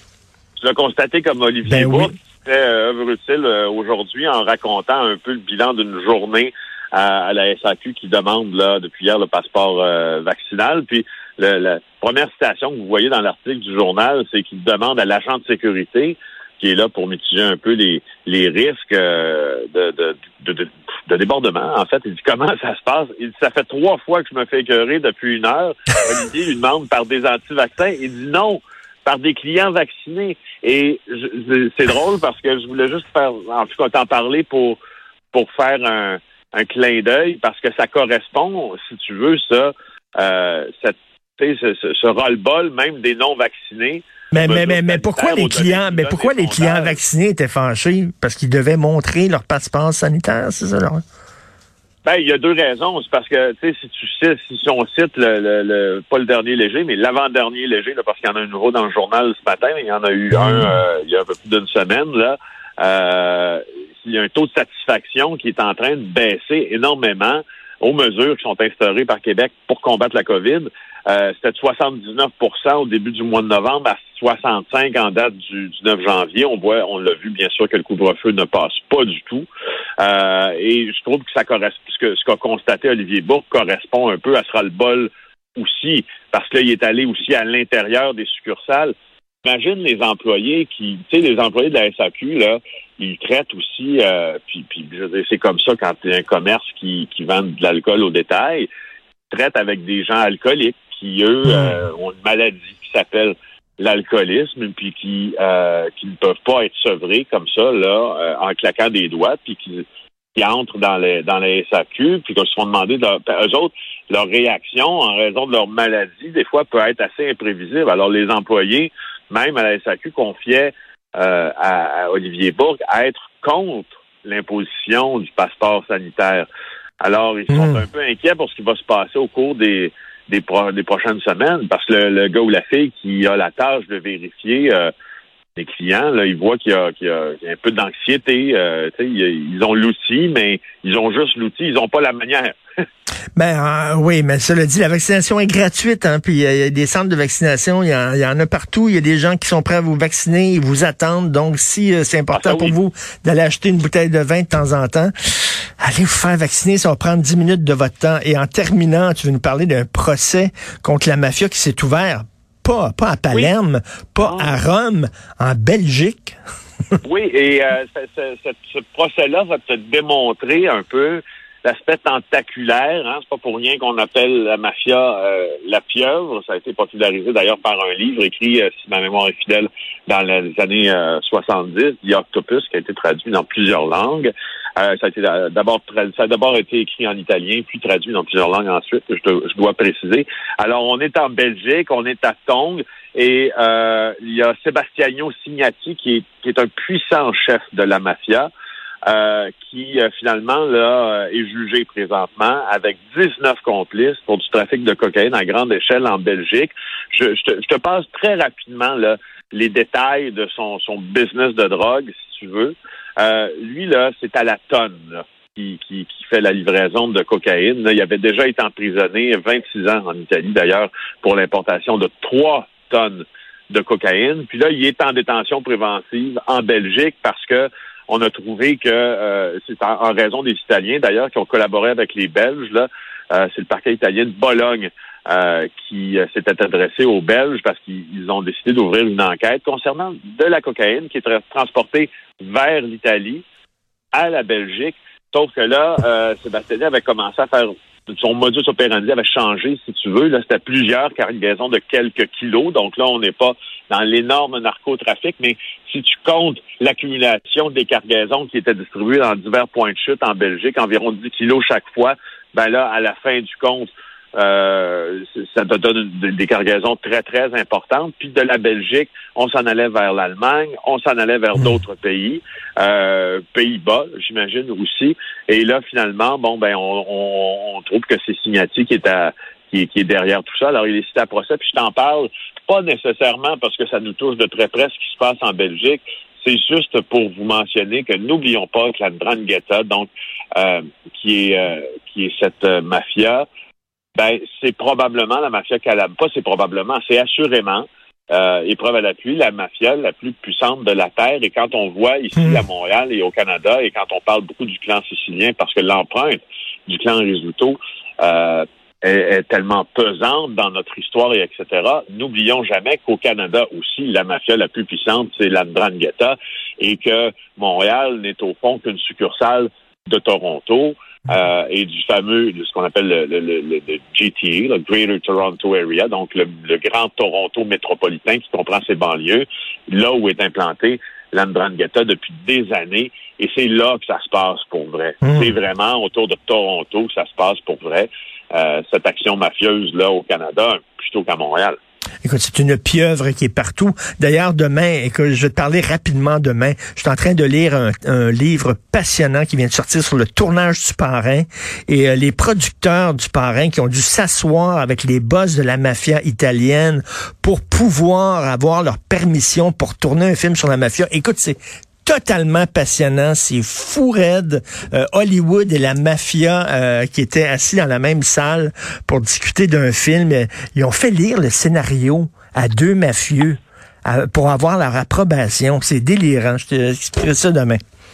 Tu l'as constaté comme Olivier Ben oui. Qui fait œuvre utile euh, aujourd'hui en racontant un peu le bilan d'une journée à, à la SAQ qui demande là depuis hier le passeport euh, vaccinal. Puis le- la première citation que vous voyez dans l'article du journal, c'est qu'il demande à l'agent de sécurité qui est là pour mitiger un peu les, les risques euh, de, de, de, de- de débordement. En fait, il dit comment ça se passe? Il dit ça fait trois fois que je me fais écœurer depuis une heure. Olivier lui demande par des anti-vaccins. Il dit non, par des clients vaccinés. Et c'est drôle parce que je voulais juste faire, en tout cas, t'en parler pour pour faire un, un clin d'œil parce que ça correspond, si tu veux, ça, euh, cette, ce, ce, ce roll-ball même des non vaccinés. Mais, mais, mesures mais, mais pourquoi les clients, mais pourquoi les clients vaccinés étaient fâchés? Parce qu'ils devaient montrer leur passeport sanitaire, c'est ça, Laurent? Ben, il y a deux raisons. C'est parce que, tu sais, si tu si on cite le, le, le- pas le dernier léger, mais l'avant-dernier léger, là, parce qu'il y en a un nouveau dans le journal ce matin, il y en a eu un euh, il y a un peu plus d'une semaine, là. Euh, il y a un taux de satisfaction qui est en train de baisser énormément aux mesures qui sont instaurées par Québec pour combattre la COVID. Euh, C'était de 79 au début du mois de novembre à 65 en date du, du 9 janvier. On voit, on l'a vu bien sûr que le couvre-feu ne passe pas du tout. Euh, et je trouve que ça correspond, ce qu'a constaté Olivier Bourque correspond un peu à ce ras-le-bol aussi, parce qu'il est allé aussi à l'intérieur des succursales. Imagine les employés qui, tu sais, les employés de la SAQ, là, ils traitent aussi, euh, puis, c'est comme ça quand tu un commerce qui, qui vend de l'alcool au détail, ils traitent avec des gens alcooliques qui, eux, euh, ont une maladie qui s'appelle l'alcoolisme, puis qui, euh, qui ne peuvent pas être sevrés comme ça, là, euh, en claquant des doigts, puis qui, qui entrent dans les, dans les SAQ, puis qu'ils se font demander, de leur, eux autres, leur réaction en raison de leur maladie, des fois, peut être assez imprévisible. Alors, les employés, même à la SAQ, confiaient euh, à, à Olivier Bourg à être contre l'imposition du passeport sanitaire. Alors, ils sont Mm. un peu inquiets pour ce qui va se passer au cours des, des, pro- des prochaines semaines, parce que le, le gars ou la fille qui a la tâche de vérifier euh, les clients, là, ils voient qu'il y a, qu'il y a- qu'il y a un peu d'anxiété. euh, ils ils ont l'outil, mais ils ont juste l'outil, ils n'ont pas la manière. Ben euh, oui, mais cela dit, la vaccination est gratuite, hein, puis il y, a- il y a des centres de vaccination, il y, en- il y en a partout, il y a des gens qui sont prêts à vous vacciner, ils vous attendent. Donc, si euh, c'est important Ah, ça, pour oui. vous d'aller acheter une bouteille de vin de temps en temps, allez vous faire vacciner, ça va prendre 10 minutes de votre temps. Et en terminant, tu veux nous parler d'un procès contre la mafia qui s'est ouvert, pas, pas à Palerme, pas Ah. à Rome, en Belgique. oui, et euh, ce, ce- ce- ce procès-là va te démontrer un peu l'aspect tentaculaire. Hein, c'est pas pour rien qu'on appelle la mafia euh, la pieuvre. Ça a été popularisé d'ailleurs par un livre écrit, euh, si ma mémoire est fidèle, dans les années 70, The Octopus, qui a été traduit dans plusieurs langues. ça a été d'abord ça a d'abord été écrit en italien, puis traduit dans plusieurs langues ensuite. Je, je dois préciser. Alors, on est en Belgique, on est à Tong, et il y a Sebastiano Signati qui est, qui est un puissant chef de la mafia. Euh, qui euh, finalement là, euh, est jugé présentement avec 19 complices pour du trafic de cocaïne à grande échelle en Belgique. Je, te, passe très rapidement là, les détails de son, son business de drogue, si tu veux. lui, là, c'est à la tonne. qui, qui, qui, fait la livraison de cocaïne. il avait déjà été emprisonné 26 ans en Italie, d'ailleurs, pour l'importation de 3 tonnes de cocaïne. Puis là, il est en détention préventive en Belgique parce que on a trouvé que euh, c'est en, raison des Italiens, d'ailleurs, qui ont collaboré avec les Belges, euh, c'est le parquet italien de Bologne euh, qui s'était adressé aux Belges parce qu'ils ont décidé d'ouvrir une enquête concernant de la cocaïne qui est transportée vers l'Italie, à la Belgique. Sauf que là, Sébastien avait commencé à faire son modus operandi avait changé, si tu veux. Là, c'était plusieurs cargaisons de quelques kilos. Donc là, on n'est pas dans l'énorme narcotrafic, mais si tu comptes l'accumulation des cargaisons qui étaient distribuées dans divers points de chute en Belgique, environ 10 kilos chaque fois, ben là, à la fin du compte, euh, ça te donne des cargaisons très, très importantes. Puis de la Belgique, on s'en allait vers l'Allemagne, on s'en allait vers hmm. d'autres pays, euh, Pays-Bas, j'imagine aussi. Et là, finalement, bon, ben, on, trouve que c'est Signati qui est à qui, est derrière tout ça. Alors, il est cité à procès, puis je t'en parle pas nécessairement parce que ça nous touche de très près ce qui se passe en Belgique. C'est juste pour vous mentionner que n'oublions pas que la Drangheta, donc euh, qui est euh, qui est cette euh, mafia, ben c'est probablement la mafia calabre. Pas c'est probablement, c'est assurément euh, épreuve à l'appui, la mafia la plus puissante de la Terre. Et quand on voit ici hmm. à Montréal et au Canada, et quand on parle beaucoup du clan sicilien, parce que l'empreinte du clan Risuto euh, est, tellement pesante dans notre histoire, et etc., n'oublions jamais qu'au Canada aussi, la mafia la plus puissante, c'est la Ndrangheta, et que Montréal n'est au fond qu'une succursale de Toronto. Euh, et du fameux, de ce qu'on appelle le, le, le, le, GTA, le Greater Toronto Area, donc le, grand Toronto métropolitain qui comprend ses banlieues, là où est implanté l'Andrangheta depuis des années, et c'est là que ça se passe pour vrai. Hmm. C'est vraiment autour de Toronto que ça se passe pour vrai, euh, cette action mafieuse là au Canada, plutôt qu'à Montréal. Écoute, c'est une pieuvre qui est partout. D'ailleurs, demain, écoute, je vais te parler rapidement demain. Je suis en train de lire un, livre passionnant qui vient de sortir sur le tournage du parrain et euh, les producteurs du parrain qui ont dû s'asseoir avec les boss de la mafia italienne pour pouvoir avoir leur permission pour tourner un film sur la mafia. Écoute, c'est totalement passionnant. C'est fou raide. Euh, Hollywood et la mafia euh, qui étaient assis dans la même salle pour discuter d'un film. Ils ont fait lire le scénario à deux mafieux pour avoir leur approbation. C'est délirant. Je te ça demain.